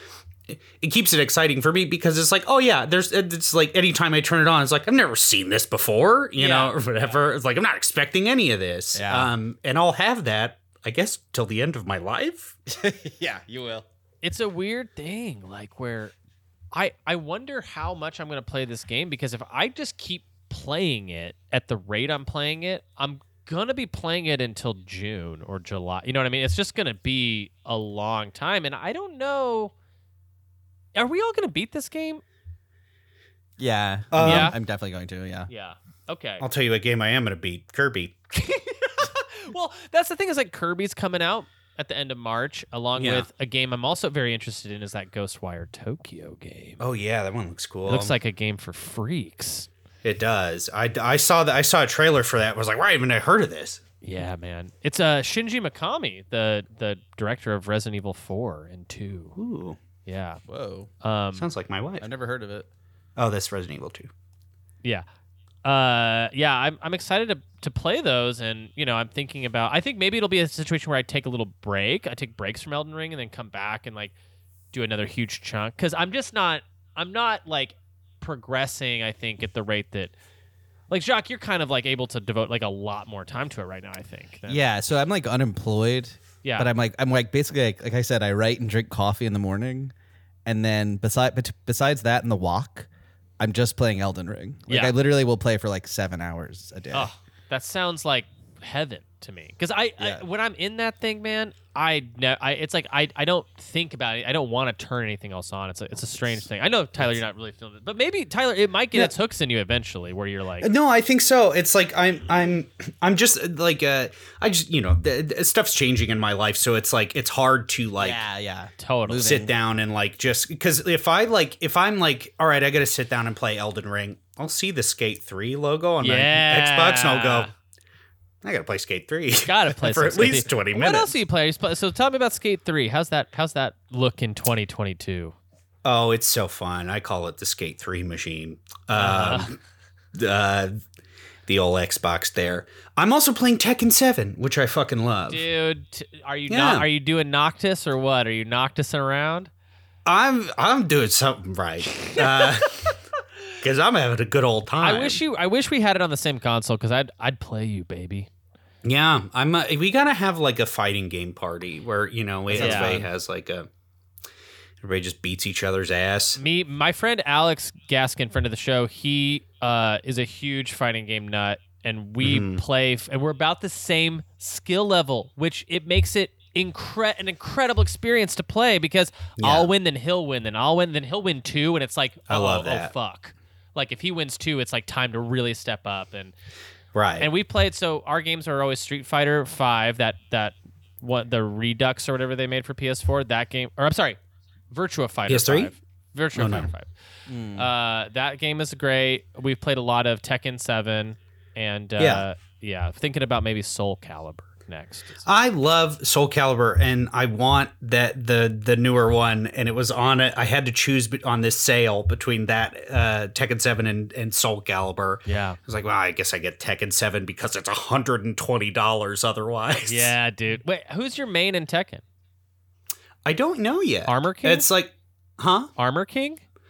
it keeps it exciting for me because it's like, oh yeah, there's it's like anytime I turn it on, it's like I've never seen this before, you know, or whatever. It's like I'm not expecting any of this. Um and I'll have that, I guess, till the end of my life. Yeah, you will. it's a weird thing like where i i wonder how much i'm going to play this game because if i just keep playing it at the rate i'm playing it i'm going to be playing it until june or july you know what i mean it's just going to be a long time and i don't know are we all going to beat this game Yeah. Um, Yeah. I'm definitely going to. Yeah. yeah okay I'll tell you a game I am gonna beat, Kirby. well, that's the thing is like Kirby's coming out at the end of March, along Yeah. with a game I'm also very interested in is that Ghostwire Tokyo game. Oh yeah, that one looks cool. It looks like a game for freaks. it does. I, I saw that I saw a trailer for that. I was like, why haven't I heard of this? Yeah, man. It's uh, Shinji Mikami, the the director of Resident Evil 4 and 2. Ooh. Yeah. Whoa. Um, Sounds like my wife. I've never heard of it. Oh, that's Resident Evil 2. yeah. Uh, yeah, I'm, I'm excited to, to play those. And, you know, I'm thinking about, I think maybe it'll be a situation where I take a little break. I take breaks from Elden Ring and then come back and, like, do another huge chunk. Cause I'm just not, I'm not, like, progressing, I think, at the rate that, like, Jacques, you're kind of, like, able to devote, like, a lot more time to it right now, I think. than- Yeah, so I'm like unemployed. Yeah. But I'm like I'm like basically like, like I said, I write and drink coffee in the morning, and then beside bet- besides that and the walk, I'm just playing Elden Ring. Like Yeah. I literally will play for like seven hours a day. Oh, that sounds like heaven to me. Because I, I, when I'm in that thing, man, I, ne- I it's like I, I don't think about it. I don't want to turn anything else on. It's a, it's a strange thing. I know Tyler, you're not really feeling it, but maybe Tyler, it might get its hooks in you eventually, where you're like, Uh, No, I think so. It's like I'm I'm I'm just like uh I just you know th- th- stuff's changing in my life, so it's like it's hard to like yeah, yeah. totally. sit down and like just because if I like if I'm like all right, I got to sit down and play Elden Ring. I'll see the Skate Three logo on Yeah. my Xbox, and I'll go. I got to play Skate Three. Gotta play for some at Skate least 3. twenty What minutes. else do you play? You sp- So tell me about Skate Three. How's that? How's that look in 2022? Oh, it's so fun. I call it the Skate 3 machine. Um, Uh-huh. uh, the old Xbox there. I'm also playing Tekken 7, which I fucking love. Dude, t- are you Yeah. not? Are you doing Noctis or what? Are you Noctising around? I'm I'm doing something right. Because I'm having a good old time. I wish you. I wish we had it on the same console because I'd I'd play you, baby. Yeah, I'm. Uh, we gotta have like a fighting game party where you know sounds everybody fun. has like a everybody just beats each other's ass. Me, my friend Alex Gaskin, friend of the show, he uh, is a huge fighting game nut, and we Mm-hmm. play, f- and we're about the same skill level, which it makes it incre- an incredible experience to play because I'll win, then he'll win, then I'll win, then he'll win two, and it's like, I oh, love oh that. fuck. Like if he wins two, it's like time to really step up, and Right. and we played. So our games are always Street Fighter Five, that that what the Redux or whatever they made for PS4. That game, or I'm sorry, Virtua Fighter PS3? Five. Oh, Virtua Fighter Five. Uh, that game is great. We've played a lot of Tekken Seven, and uh, yeah, Yeah. Uh, thinking about maybe Soul Calibur next. I love Soul Calibur, and I want that the the newer one. And it was on it. I had to choose be- on this sale between that uh, Tekken Seven and, and Soul Calibur. Yeah. I was like, well, I guess I get Tekken Seven because it's hundred and twenty dollars otherwise. Yeah, dude. Wait, who's your main in Tekken? I don't know yet. Armor King? It's like, huh? Armor King?